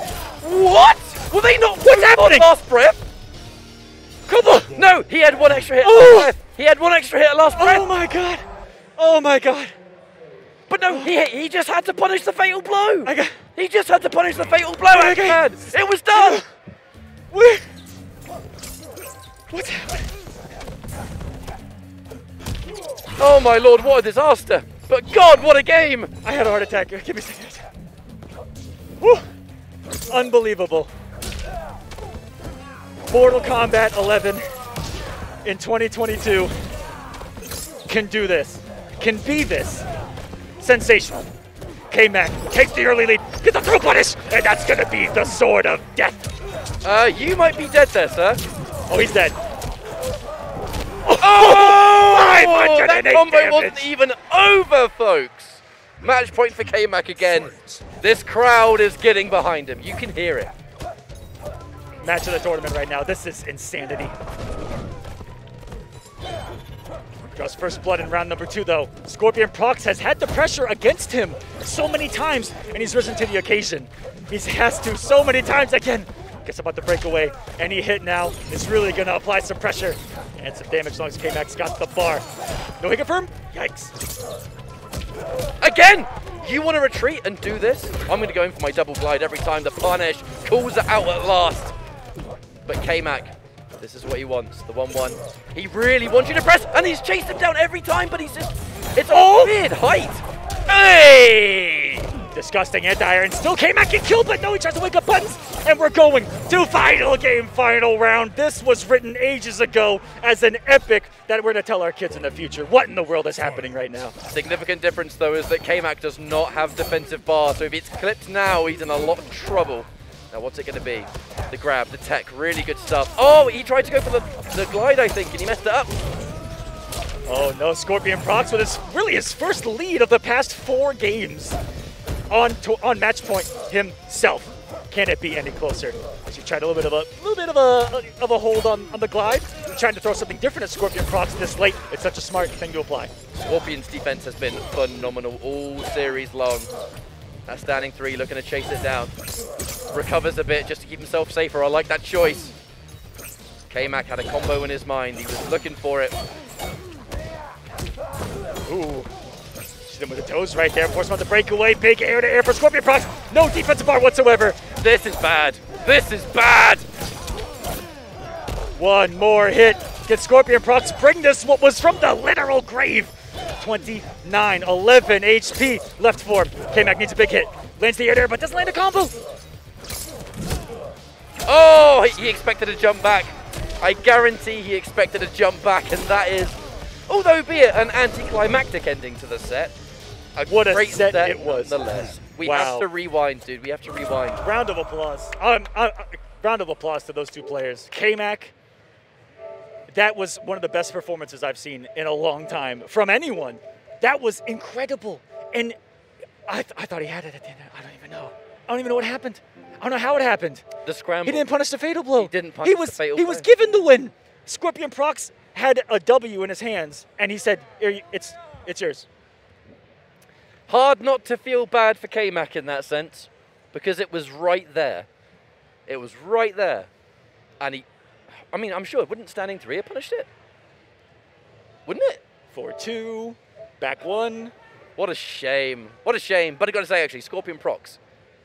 What? Were they not? What's happening? Last breath? Come on! No, he had one extra hit. at Oh. last breath. He had one extra hit at last oh breath. Oh my god! Oh my god! But no, he he just had to punish the fatal blow. Got. He just had to punish the fatal blow. Okay. It was done. Where? What's happening? Oh my lord, what a disaster. But God, what a game. I had a heart attack. Give me a second. Whew. Unbelievable. Mortal Kombat 11 in 2022 can do this, can be this. Sensational. K-Mac takes the early lead, gets the throw punish, and that's gonna be the sword of death. Uh, you might be dead there, sir. Oh, he's dead. Oh! 508 that combo damage. wasn't even over, folks. Match point for K-Mac again. This crowd is getting behind him. You can hear it. Match of the tournament right now. This is insanity. First blood in round number two, though. Scorpion Procs has had the pressure against him so many times, and he's risen to the occasion. He has to so many times again. Gets about to break away. Any hit now is really going to apply some pressure and some damage as long as K-Mac's got the bar. No hit confirm? Yikes. Again! You want to retreat and do this? I'm going to go in for my double glide every time. The punish calls it out at last. But K-Mac, this is what he wants. The 1-1. He really wants you to press, and he's chased him down every time, but he's just... It's a Oh! weird height. Hey! Disgusting anti iron. still K-Mac get killed, but no, he tries to wake up buttons, and we're going to final game, final round. This was written ages ago as an epic that we're going to tell our kids in the future. What in the world is happening right now? Significant difference, though, is that K-Mac does not have defensive bar, so if it's clipped now, he's in a lot of trouble. Now, what's it going to be? The grab, the tech, really good stuff. Oh, he tried to go for the, the glide, I think, and he messed it up. Oh no, Scorpion Procs with his really his first lead of the past four games on to, on match point himself. Can it be any closer? As you tried a little bit of a little bit of a of a hold on, on the glide, trying to throw something different at Scorpion Procs this late. It's such a smart thing to apply. Scorpion's defense has been phenomenal all series long. That standing three looking to chase it down. Recovers a bit just to keep himself safer. I like that choice. K-Mac had a combo in his mind. He was looking for it. Ooh. She's in with the toes right there. Force him on the breakaway. Big air to air for Scorpion Procs. No defensive bar whatsoever. This is bad. This is bad. One more hit. Get Scorpion Procs bring this what was from the literal grave? 29, 11 HP left for him. K-Mac needs a big hit. Lands the air there, but doesn't land a combo. Oh, he- expected a jump back. I guarantee he expected a jump back, and that is, although be it an anticlimactic ending to the set, a What a great set it was. nonetheless. We Wow. have to rewind, dude. We have to rewind. Round of applause. Um, uh, uh, round of applause to those two players. K-Mac, that was one of the best performances I've seen in a long time from anyone. That was incredible. And I, th- I thought he had it at the end. I don't even know. I don't even know what happened. I don't know how it happened. The scramble. He didn't punish the fatal blow. He didn't punish He the was fatal he was given the win. Scorpion Procs had a W in his hands, and he said, "It's it's yours." Hard not to feel bad for K-Mac in that sense. because it was right there. It was right there, and he. I mean, I'm sure wouldn't standing three have punished it? Wouldn't it? 4 2, back one. What a shame. What a shame. But I got to say, actually, Scorpion procs,